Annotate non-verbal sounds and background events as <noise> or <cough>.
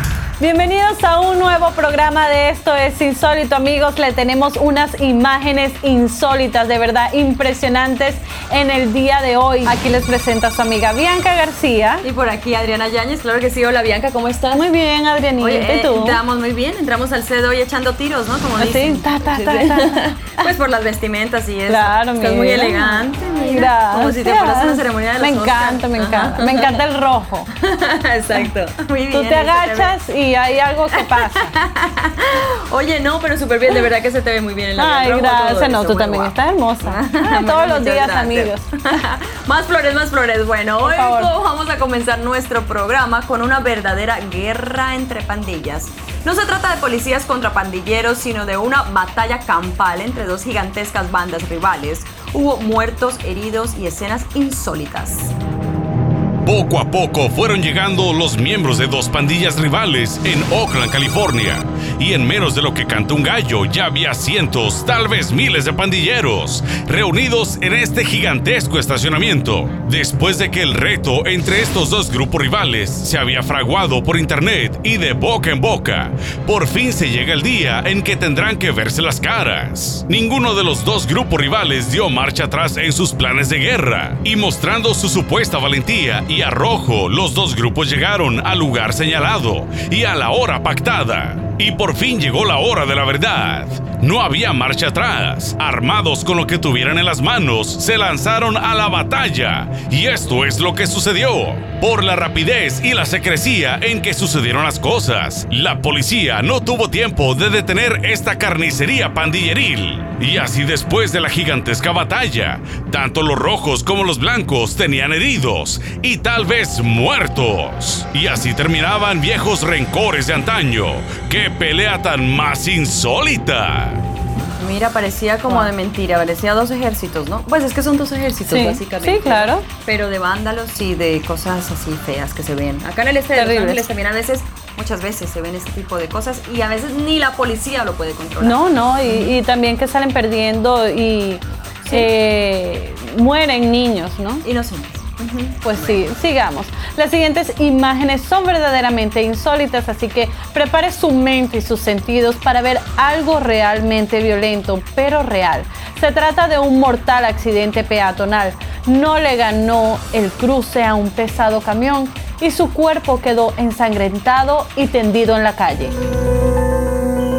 Bienvenidos a un nuevo programa de Esto es Insólito, amigos. Le tenemos unas imágenes insólitas, de verdad impresionantes en el día de hoy. Aquí les presenta su amiga Bianca García. Y por aquí Adriana Yáñez, claro que sí. Hola Bianca, ¿cómo estás? Muy bien, Adrianita. Oye, ¿y eh, tú? entramos muy bien, entramos al CED hoy echando tiros, ¿no? Como dicen. ta, ta, ta, ta. <laughs> Pues por las vestimentas y eso. Claro, Estás muy mira. elegante, mira. Gracias. Como si te fueras a una ceremonia de los Me Oscar. encanta, me Ajá. encanta. Me encanta el rojo. <laughs> Exacto. Muy bien. Tú te agachas y hay algo que pasa. <laughs> Oye, no, pero súper bien, de verdad que se te ve muy bien el labial Ay, rojo, gracias. No, eso, tú también guapo. estás hermosa. <laughs> Ah, Todos los días, gracias. amigos. <laughs> más flores, más flores. Bueno, hoy favor. vamos a comenzar nuestro programa con una verdadera guerra entre pandillas. No se trata de policías contra pandilleros, sino de una batalla campal entre dos gigantescas bandas rivales. Hubo muertos, heridos y escenas insólitas. Poco a poco fueron llegando los miembros de dos pandillas rivales en Oakland, California. Y en menos de lo que cantó un gallo, ya había cientos, tal vez miles de pandilleros reunidos en este gigantesco estacionamiento. Después de que el reto entre estos dos grupos rivales se había fraguado por internet y de boca en boca, por fin se llega el día en que tendrán que verse las caras. Ninguno de los dos grupos rivales dio marcha atrás en sus planes de guerra y mostrando su supuesta valentía y arrojo, los dos grupos llegaron al lugar señalado y a la hora pactada. Y por fin llegó la hora de la verdad. No había marcha atrás. Armados con lo que tuvieran en las manos, se lanzaron a la batalla. Y esto es lo que sucedió. Por la rapidez y la secrecía en que sucedieron las cosas, la policía no tuvo tiempo de detener esta carnicería pandilleril. Y así después de la gigantesca batalla, tanto los rojos como los blancos tenían heridos y tal vez muertos. Y así terminaban viejos rencores de antaño. ¡Qué pelea tan más insólita! Mira, parecía como de mentira, parecía dos ejércitos, ¿no? Pues es que son dos ejércitos, Sí, básicamente. sí, claro. Pero de vándalos y de cosas así feas que se ven. Acá en el este de Los. Ángeles también a veces, muchas veces se ven este tipo de cosas y a veces ni la policía lo puede controlar. No, no, y, y también que salen perdiendo y eh, mueren niños, ¿no? Inocentes. Pues sí, sigamos. Las siguientes imágenes son verdaderamente insólitas, así que prepare su mente y sus sentidos para ver algo realmente violento, pero real. Se trata de un mortal accidente peatonal. No le ganó el cruce a un pesado camión y su cuerpo quedó ensangrentado y tendido en la calle.